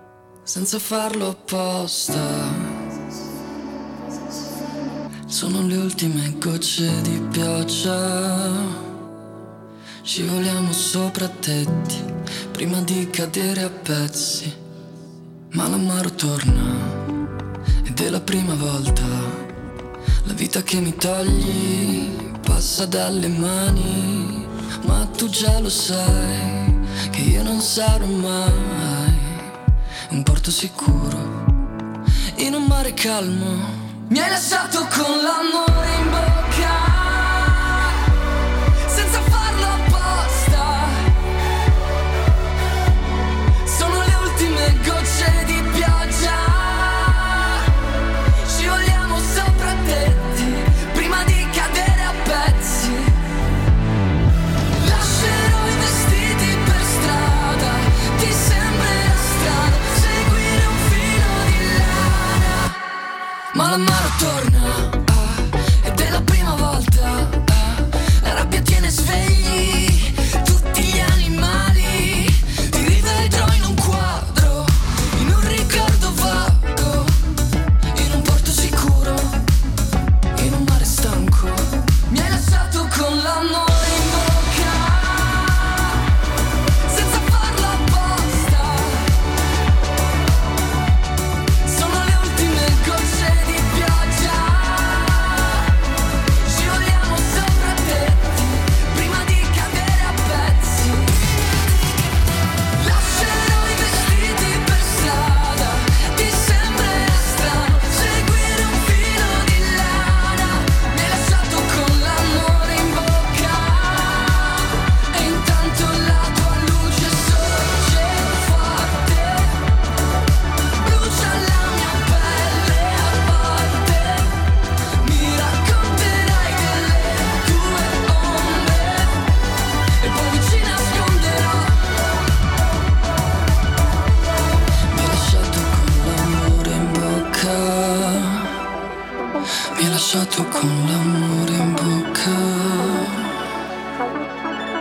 senza farlo apposta. Sono le ultime gocce di pioggia. Scivoliamo sopra tetti prima di cadere a pezzi. Ma l'amaro torna ed è la prima volta. La vita che mi togli passa dalle mani. Ma tu già lo sai che io non sarò mai un porto sicuro in un mare calmo. Mi hai lasciato con l'amore in bocca, senza farlo apposta. Sono le ultime gocce di pioggia. Scivoliamo sopra tetti prima di cadere a pezzi. Lascerò i vestiti per strada, ti sembrerà strano seguire un filo di lana. Ma la mano torna, ah, ed è la prima volta. ah. la rabbia tiene svegli tutti gli animali. Ti rivedrò in un quadro, in un ricordo vago, in un porto sicuro in un mare stanco mi hai lasciato con l'amore in bocca senza farlo apposta sono le ultime gocce di pioggia scivoliamo sopra tetti prima di cadere a pezzi Lascerò i vestiti per strada, ti sembrerà strano seguire un filo di lana. Mi hai lasciato con l'amore in bocca e intanto la tua luce sorge forte. Brucia la mia pelle a volte, mi racconterai delle tue ombre e poi vicino nasconderò. Mi hai lasciato con l'amore in bocca Mi hai lasciato con l'amore in bocca